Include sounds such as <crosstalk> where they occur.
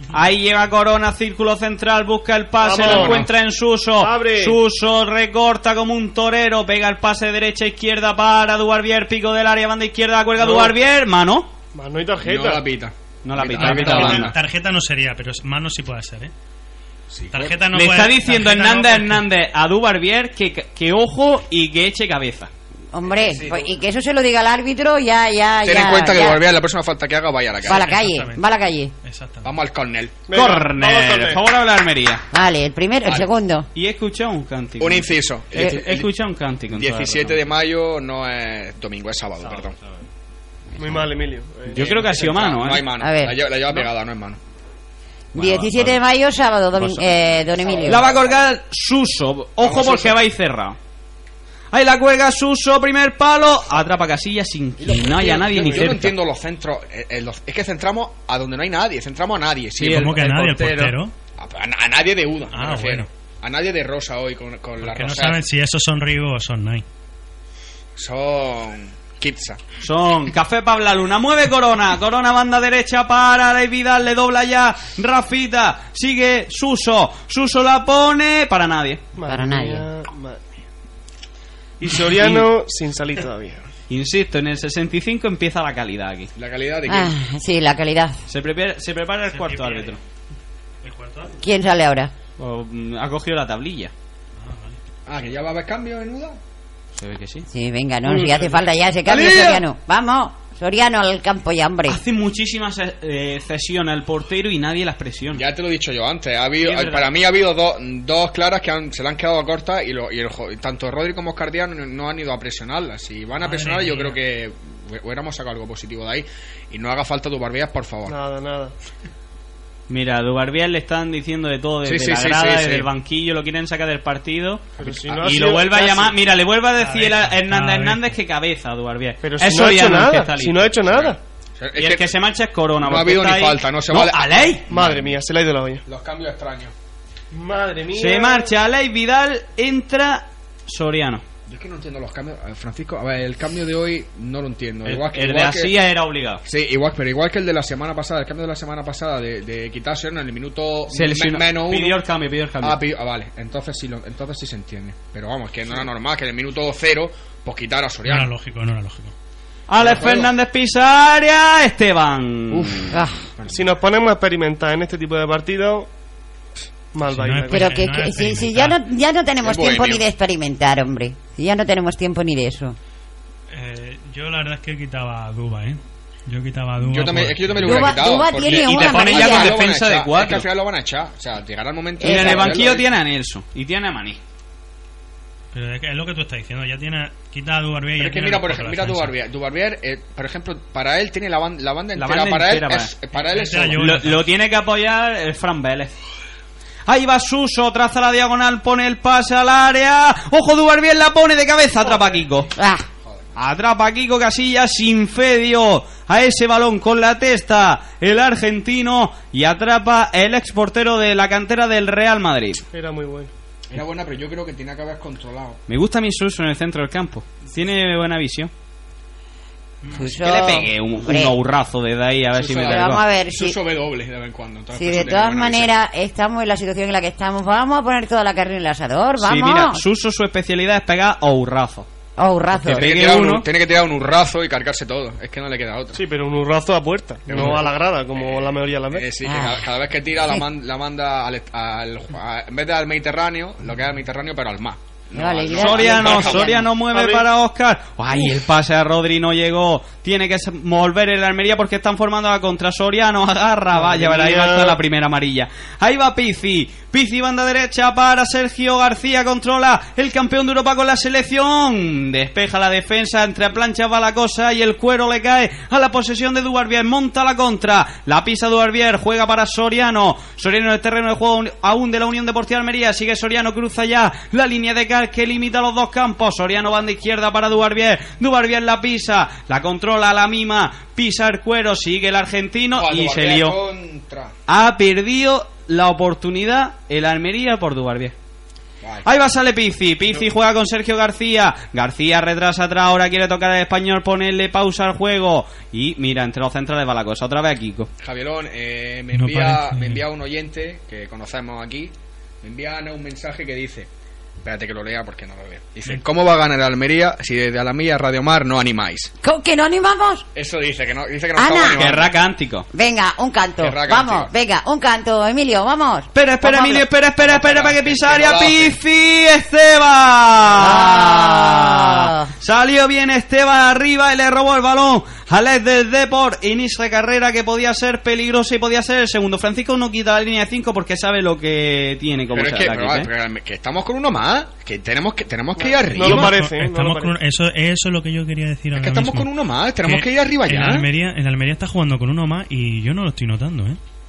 Ahí llega Corona, círculo central, busca el pase, lo Vámonos. encuentra en Suso. Abre. Suso recorta como un torero, pega el pase derecha, izquierda para Duarbier, pico del área, banda izquierda, la cuelga No. Duarbier, mano. Más no hay No la tarjeta. pita. No la pita. La pita la Tarjeta, banda. tarjeta no sería, pero mano sí puede ser, ¿eh? Tarjeta no Le puede- está diciendo tarjeta no, Hernández porque- Hernández a Duarbier que, que ojo y que eche cabeza. Hombre, pues, y que eso se lo diga al árbitro, ya, ya, Ten ya. en cuenta que ya. Duarbier, la próxima falta que haga vaya a la Va a calle. la calle, Exactamente. va a la calle. Exactamente. Vamos al Cornell. Venga, vamos, Corner, Cornell. favorable a la Almería. Vale, el primero, el Vale. segundo. Y he escuchado un cántico. Un inciso. Eh, He, he escuchado un cántico. en toda la 17 razón. de mayo no es domingo, es sábado, perdón. Muy mal, Emilio. Eh, Yo creo que ha sido mano, No hay ¿eh? mano. A ver. La, lleva, la lleva pegada, no es mano. 17 de mayo, sábado, domi- Pues- eh, don Emilio. La va a colgar Suso. Ojo Vamos, porque Suso. va a ir cerrado. Ahí la cuelga Suso, primer palo. Atrapa casilla sin que no haya nadie Yo- ni yo cerca. no entiendo los centros. eh, eh, los- es que centramos a donde no hay nadie. Centramos a nadie. Sí, Sí, el- ¿cómo que a nadie? ¿El portero? A, a- a nadie de Uda. Ah, me refiero. bueno. A nadie de Rosa hoy con, con la Porque Rosa. no saben si esos son Rigo o son Nai. Son. Kitsa. Son Café Pabla Luna. Mueve Corona. Corona banda derecha para David Vidal. Le dobla ya Rafita. Sigue Suso. Suso la pone para nadie. madre Para nadie. mía, madre mía. Y Soriano <laughs> sin salir todavía. Insisto, en el 65 empieza la calidad aquí. La calidad de Ah, Kitsa. sí, la calidad. Se prepara, se prepara el Se cuarto prepara. árbitro. ¿El cuarto? ¿Quién sale ahora? O, mm, ha cogido la tablilla. Ah, que ya va a haber cambio en Uda. Se ve que sí. Sí, venga, no, si hace falta ya ese cambio, ¡Alía! Soriano. Vamos, Soriano al campo ya, hombre. Ah, Hace muchísimas eh, cesiones al portero y nadie las presiona. Ya te lo he dicho yo antes. Ha habido, Sí, es verdad. para mí ha habido dos, dos claras que han- se le han quedado cortas y, lo- y el jo- tanto Rodri como Oscar Díaz no, no han ido a presionarlas. Si van a Madre presionar, yo mía. creo que hu- hubiéramos sacado algo positivo de ahí. Y no haga falta tu barbilla, por favor. Nada, nada. Mira, a Dubarbier le están diciendo de todo desde Sí, sí, la sí, grada, sí, desde sí. el banquillo, lo quieren sacar del partido. Pero si Ah, no ha y sido lo vuelve a casi. llamar, mira, le vuelve a decir Cabeza, a Hernández cabeza. Hernández que cabeza a Dubarbier. Pero si Es no ha hecho Soriano el que está nada. Si listo. no ha hecho nada. O sea, es Y el que- que se marcha es Corona. no ha porque habido está ni ahí- falta, no se vale. a ley. Madre mía, se le ha ido la olla. Los cambios extraños. Madre mía. Se marcha Aley Vidal, entra Soriano. Yo es que no entiendo los cambios. A ver, Francisco, a ver, el cambio de hoy no lo entiendo. El, Igual que, el de igual que- Asía era obligado. Sí, igual, pero igual que el de la semana pasada, el cambio de la semana pasada de, de quitarse en el minuto Se me- lesionó. menos uno. Pidió el cambio, pidió el cambio. Ah, pi- ah, vale, entonces sí, lo- entonces sí se entiende. Pero vamos, que no era normal que en el minuto cero, pues quitar a No era Soriano. lógico, no era lógico. Alex Fernández pisa área, Esteban. Ah, Si nos ponemos a experimentar en este tipo de partidos, mal Si va a ir no la es cosa. pero que, no que- es si, si ya no ya no tenemos Es tiempo bohemio. ni de experimentar, hombre. Si ya no tenemos tiempo ni de eso. Eh, yo la verdad es que quitaba a Duba, ¿eh? Yo quitaba a Duba. Yo también, por- es que yo también lo hubiera Duba- quitado. Duba porque- tiene Y te pone ya una al con final lo van a defensa de echar, es cuatro. que al final lo van a echar. O sea, llegará el momento. Y en el Claro, banquillo lo- tiene a Nelson y tiene a Maní. Pero es, que es lo que tú estás diciendo. Ya tiene. Quita a Dubarbier y Pero ya es que tiene mira, los por cuatro ejemplo, mira a Dubarbier. defensas. Dubarbier, eh, por ejemplo, para él tiene la, ban- la banda La entera. banda para, entera él para es, él. para él es Entera, solo. yo- Lo, lo tiene que apoyar el Fran Vélez. Ahí va Suso, traza la diagonal, pone el pase al área. Ojo, Dubarbier la pone de cabeza, atrapa a Kiko. Ah, Atrapa a Kiko Casillas sin fedio a ese balón con la testa el argentino y atrapa el exportero de la cantera del Real Madrid. Era muy bueno. Era buena, pero yo creo que tiene que haber controlado. Me gusta mi Suso en el centro del campo. Tiene buena visión. Suso, Que le pegue un, Pues hombre. un ahorrazo desde ahí a ver si Suso, me pero da el vamos gol. a ver Eso si, sube doble de vez en cuando. entonces si por eso de tiene todas buena visión. maneras estamos en la situación en la que estamos. Vamos a poner toda la carne en el asador, Sí, mira, vamos. Suso su especialidad es pegar ahorrazo. Oh, razo. Que Tiene que, pegue tirar un- uno. tiene que tirar un hurrazo y cargarse todo. Es que no le queda otra. Sí, pero un hurrazo a puerta, no a la grada, como la mayoría de las Eh, veces. sí, que Ah. cada, cada vez que tira la, man- la manda al, al- a- en vez de al Mediterráneo, lo que es al Mediterráneo, pero al mar. Me vale, y- Soria no, Soria no A mueve ver. para Oscar. Ay, el pase a Rodri no llegó. Tiene que se- volver el Almería porque están formando la contra. Soria no agarra. Vaya, verá, ahí va a estar la primera amarilla. Ahí va Pizzi. Pizzi banda derecha para Sergio García. Controla el campeón de Europa con la selección. Despeja la defensa. Entre planchas va la cosa y el cuero le cae a la posesión de Duarbier. Monta la contra. La pisa Duarbier. Juega para Soriano. Soriano en el terreno de juego aún de la Unión Deportiva Almería. Sigue Soriano. Cruza ya la línea de cal que limita los dos campos. Soriano banda izquierda para Duarbier. Duarbier la pisa. La controla. La mima. Pisa el cuero. Sigue el argentino. y se lió. Ha perdido la oportunidad el Almería por Duarbier. Ahí va, sale Pizzi. Pizzi juega con Sergio García. García retrasa atrás. Ahora quiere tocar al español, ponerle pausa al juego. Y mira, entre los centrales va la cosa. Otra vez a Kiko. Javierón, eh, me, No envía, parece. me envía un oyente que conocemos aquí, me envía Ana un mensaje que dice, espérate que lo lea porque no lo veo. Dice, ¿cómo va a ganar Almería si desde Alamilla Radio Mar no animáis? ¿Con que no animamos? Eso dice, que no, dice que no Ana. estamos animando. Guerra cántico. Venga, un canto. Qué raca, Vamos, tío. venga, un canto, Emilio, vamos. Espera, espera, Vamos, Emilio, habla. espera, espera, espera, Espera, para que que pisare no a lo hace. Pizzi Esteban. Ah. Salió bien Esteban arriba y le robó el balón a Alex del Deport. Inicio de carrera que podía ser peligrosa y podía ser el segundo. Francisco no quita la línea de 5 porque sabe lo que tiene como Pero se es que, ataque, pero, ¿eh? pero que estamos con uno más, que tenemos que, tenemos que ir No arriba. lo parece, ¿eh? No Estamos lo con- eso, eso es lo que yo quería es decir ahora que estamos mismo. con uno más, tenemos que, ir arriba el ya. Almería, el Almería está jugando con uno más y yo no lo estoy notando, ¿eh?